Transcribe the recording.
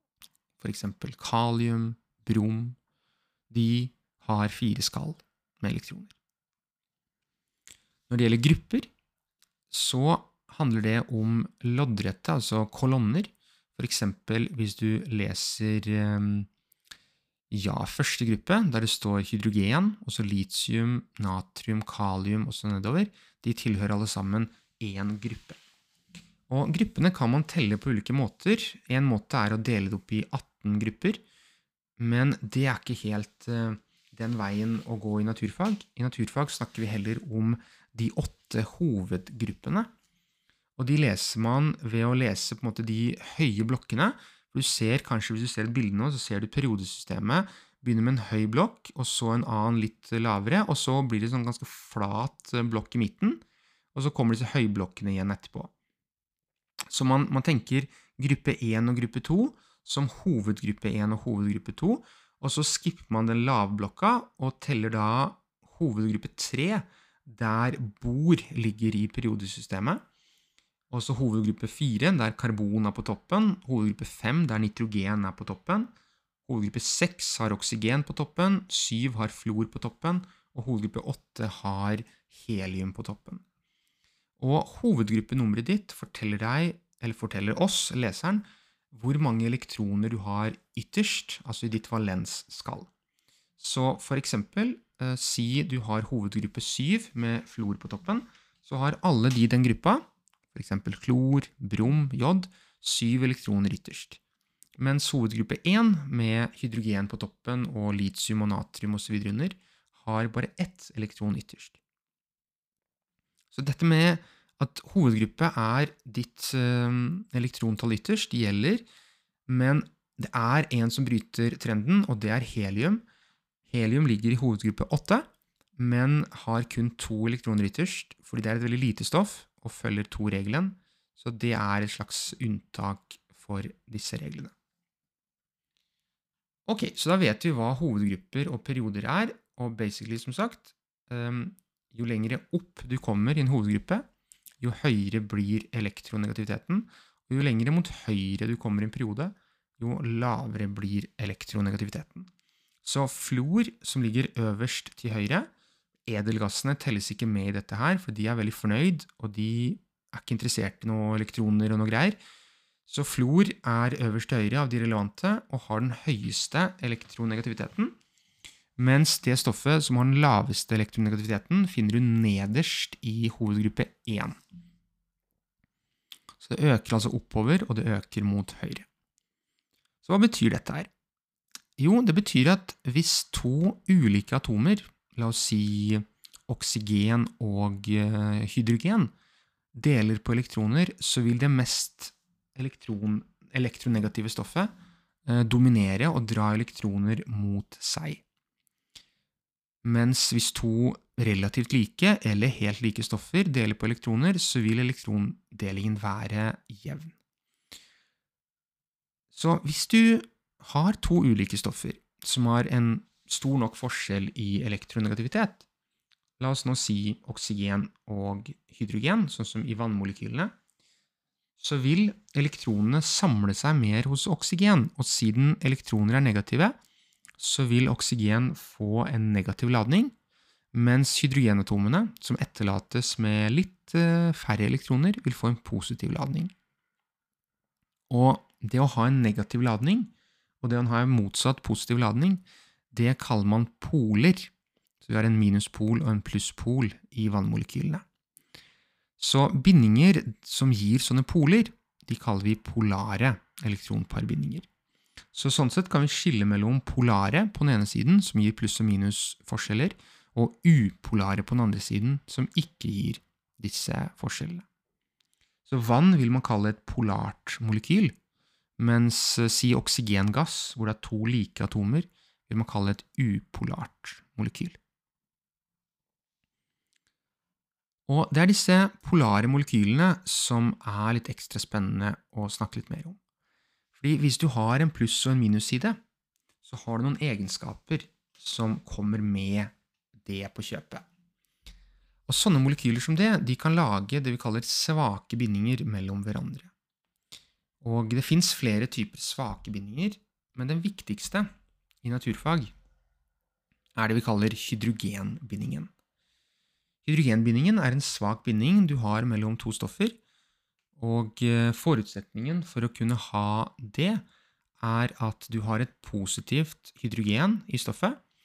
for eksempel kalium, brom, de har fire skall med elektroner. Når det gjelder grupper, så handler det om loddrette, altså kolonner. F.eks. hvis du leser ehm, ja, første gruppe, der det står hydrogen, og så litium, natrium, kalium og så nedover, de tilhører alle sammen én gruppe. Og Gruppene kan man telle på ulike måter. En måte er å dele det opp i 18 grupper, men det er ikke helt uh, den veien å gå i naturfag. I naturfag snakker vi heller om de åtte hovedgruppene. Og de leser man ved å lese på en måte de høye blokkene. Du ser kanskje Hvis du ser et bilde nå, så ser du periodesystemet begynner med en høy blokk, og så en annen litt lavere, og så blir det sånn ganske flat eh, blokk i midten, og så kommer disse høyblokkene igjen etterpå. Så man, man tenker gruppe 1 og gruppe 2 som hovedgruppe 1 og hovedgruppe 2, og så skipper man den lavblokka og teller da hovedgruppe 3, der bor ligger i periodesystemet. Og så hovedgruppe 4, der karbon er på toppen. Hovedgruppe 5, der nitrogen er på toppen. Hovedgruppe 6 har oksygen på toppen. 7 har flor på toppen. Og hovedgruppe 8 har helium på toppen. Og hovedgruppenummeret ditt forteller deg, eller forteller oss, leseren, hvor mange elektroner du har ytterst, altså i ditt valensskall. Så for eksempel, eh, si du har hovedgruppe 7 med fluor på toppen, så har alle de i den gruppa, f.eks. klor, brom, jod, syv elektroner ytterst. Mens hovedgruppe 1, med hydrogen på toppen og litium og natrium osv. under, har bare ett elektron ytterst. Så dette med at hovedgruppe er ditt ehm, elektrontall ytterst, det gjelder, men det er en som bryter trenden, og det er helium. Helium ligger i hovedgruppe 8, men har kun to elektroner ytterst, fordi det er et veldig lite stoff og følger to-regelen, så det er et slags unntak for disse reglene. Ok, så da vet vi hva hovedgrupper og perioder er, og basically, som sagt, ehm, jo lengre opp du kommer i en hovedgruppe, jo høyere blir elektronegativiteten, og jo lengre mot høyre du kommer i en periode, jo lavere blir elektronegativiteten. Så fluor, som ligger øverst til høyre, edelgassene telles ikke med i dette her, for de er veldig fornøyd, og de er ikke interessert i noen elektroner og noe greier. Så fluor er øverst til høyre av de relevante og har den høyeste elektronegativiteten. Mens det stoffet som har den laveste elektronegativiteten, finner du nederst i hovedgruppe 1. Så det øker altså oppover, og det øker mot høyre. Så hva betyr dette her? Jo, det betyr at hvis to ulike atomer, la oss si oksygen og eh, hydrogen, deler på elektroner, så vil det mest elektron, elektronegative stoffet eh, dominere og dra elektroner mot seg. Mens hvis to relativt like eller helt like stoffer deler på elektroner, så vil elektrondelingen være jevn. Så hvis du har to ulike stoffer som har en stor nok forskjell i elektronegativitet, la oss nå si oksygen og hydrogen, sånn som i vannmolekylene, så vil elektronene samle seg mer hos oksygen, og siden elektroner er negative, så vil oksygen få en negativ ladning, mens hydrogenatomene, som etterlates med litt eh, færre elektroner, vil få en positiv ladning. Og det å ha en negativ ladning, og det å ha en motsatt positiv ladning, det kaller man poler. Så vi har en minuspol og en plusspol i vannmolekylene. Så bindinger som gir sånne poler, de kaller vi polare elektronparbindinger. Så sånn sett kan vi skille mellom polare på den ene siden, som gir pluss og minus forskjeller, og upolare på den andre siden, som ikke gir disse forskjellene. Så vann vil man kalle et polart molekyl, mens eh, si oksygengass, hvor det er to like atomer, vil man kalle et upolart molekyl. Og det er disse polare molekylene som er litt ekstra spennende å snakke litt mer om. Fordi hvis du har en pluss- og en minusside, så har du noen egenskaper som kommer med det på kjøpet. Og Sånne molekyler som det de kan lage det vi kaller svake bindinger mellom hverandre. Og Det fins flere typer svake bindinger, men den viktigste i naturfag er det vi kaller hydrogenbindingen. Hydrogenbindingen er en svak binding du har mellom to stoffer, og eh, forutsetningen for å kunne ha det er at du har et positivt hydrogen i stoffet